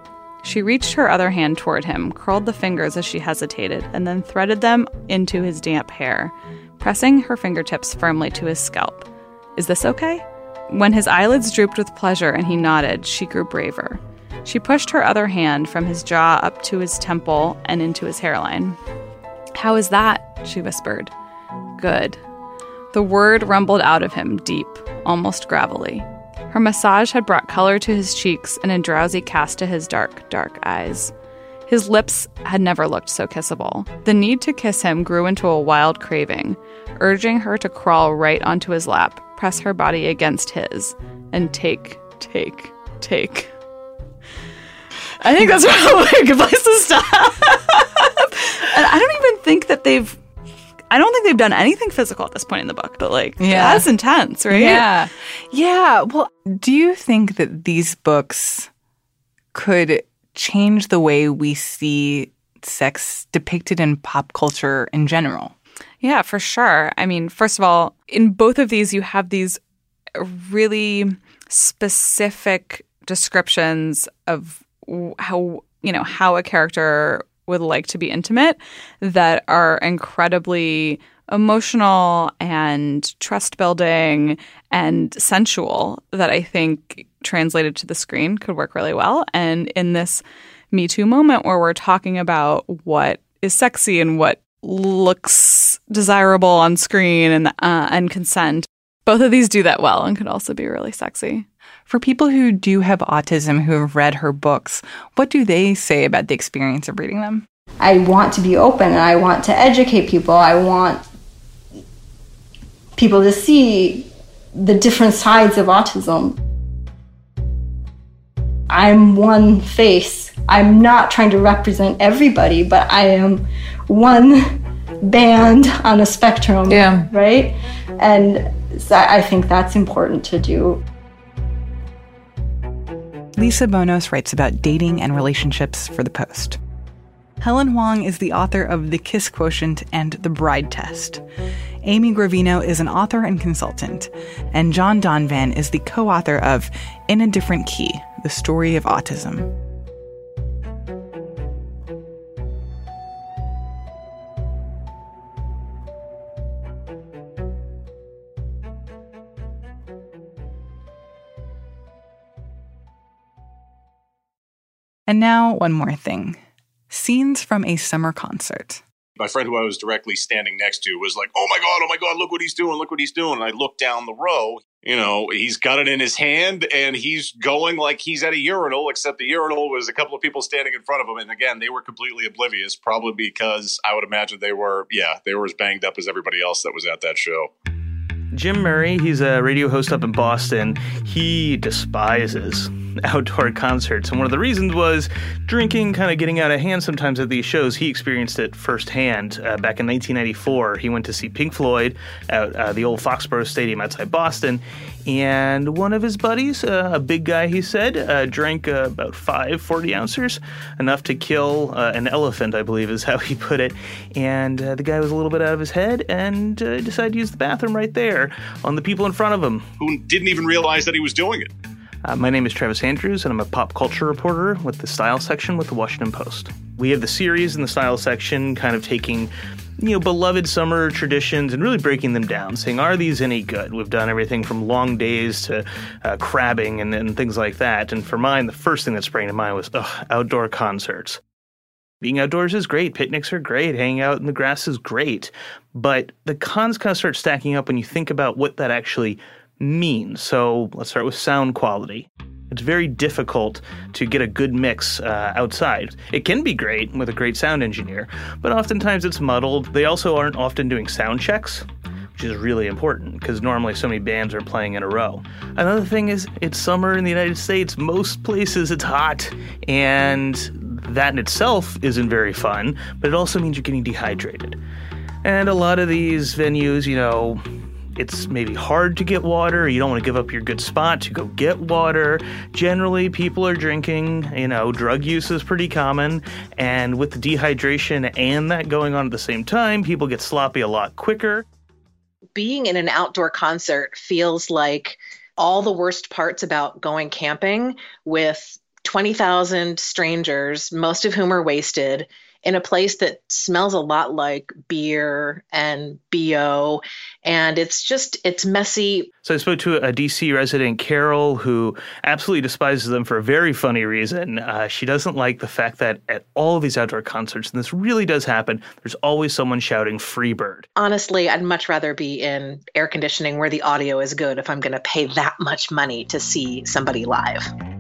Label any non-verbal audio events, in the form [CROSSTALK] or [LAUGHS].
She reached her other hand toward him, curled the fingers as she hesitated, and then threaded them into his damp hair, pressing her fingertips firmly to his scalp. Is this okay? When his eyelids drooped with pleasure and he nodded, she grew braver. She pushed her other hand from his jaw up to his temple and into his hairline. How is that? she whispered. Good. The word rumbled out of him, deep, almost gravelly. Her massage had brought color to his cheeks and a drowsy cast to his dark, dark eyes. His lips had never looked so kissable. The need to kiss him grew into a wild craving, urging her to crawl right onto his lap, press her body against his, and take, take, take. I think that's probably a good place to stop. And I don't even think that they've. I don't think they've done anything physical at this point in the book, but like, Yeah. that's intense, right? Yeah. Yeah. Well, do you think that these books could change the way we see sex depicted in pop culture in general? Yeah, for sure. I mean, first of all, in both of these, you have these really specific descriptions of how, you know, how a character would like to be intimate that are incredibly emotional and trust building and sensual that I think translated to the screen could work really well. And in this Me Too moment where we're talking about what is sexy and what looks desirable on screen and uh, and consent. Both of these do that well and could also be really sexy. For people who do have autism who have read her books, what do they say about the experience of reading them? I want to be open and I want to educate people. I want people to see the different sides of autism. I'm one face. I'm not trying to represent everybody, but I am one band on a spectrum. Yeah. Right? And so I think that's important to do. Lisa Bonos writes about dating and relationships for The Post. Helen Hoang is the author of The Kiss Quotient and The Bride Test. Amy Gravino is an author and consultant, and John Donvan is the co author of In a Different Key The Story of Autism. And now, one more thing scenes from a summer concert. My friend who I was directly standing next to was like, "Oh my god, oh my god, look what he's doing, look what he's doing." And I looked down the row, you know, he's got it in his hand and he's going like he's at a urinal, except the urinal was a couple of people standing in front of him and again, they were completely oblivious, probably because I would imagine they were yeah, they were as banged up as everybody else that was at that show. Jim Murray, he's a radio host up in Boston. He despises [LAUGHS] outdoor concerts. And one of the reasons was drinking kind of getting out of hand sometimes at these shows. He experienced it firsthand. Uh, back in 1994, he went to see Pink Floyd at uh, the old Foxboro Stadium outside Boston. And one of his buddies, uh, a big guy, he said, uh, drank uh, about five 40 ounces, enough to kill uh, an elephant, I believe is [LAUGHS] how he put it. And uh, the guy was a little bit out of his head and uh, decided to use the bathroom right there on the people in front of him. Who didn't even realize that he was doing it. Uh, my name is Travis Andrews, and I'm a pop culture reporter with the Style section with the Washington Post. We have the series in the Style section, kind of taking you know beloved summer traditions and really breaking them down, saying are these any good? We've done everything from long days to uh, crabbing and, and things like that. And for mine, the first thing that sprang to mind was ugh, outdoor concerts. Being outdoors is great. Picnics are great. Hanging out in the grass is great. But the cons kind of start stacking up when you think about what that actually means. So let's start with sound quality. It's very difficult to get a good mix uh, outside. It can be great with a great sound engineer, but oftentimes it's muddled. They also aren't often doing sound checks, which is really important because normally so many bands are playing in a row. Another thing is it's summer in the United States. Most places it's hot, and that in itself isn't very fun, but it also means you're getting dehydrated. And a lot of these venues, you know, it's maybe hard to get water. You don't want to give up your good spot to go get water. Generally, people are drinking. You know, drug use is pretty common. And with the dehydration and that going on at the same time, people get sloppy a lot quicker. Being in an outdoor concert feels like all the worst parts about going camping with 20,000 strangers, most of whom are wasted, in a place that smells a lot like beer and BO. And it's just, it's messy. So I spoke to a DC resident, Carol, who absolutely despises them for a very funny reason. Uh, she doesn't like the fact that at all of these outdoor concerts, and this really does happen, there's always someone shouting Freebird. Honestly, I'd much rather be in air conditioning where the audio is good if I'm going to pay that much money to see somebody live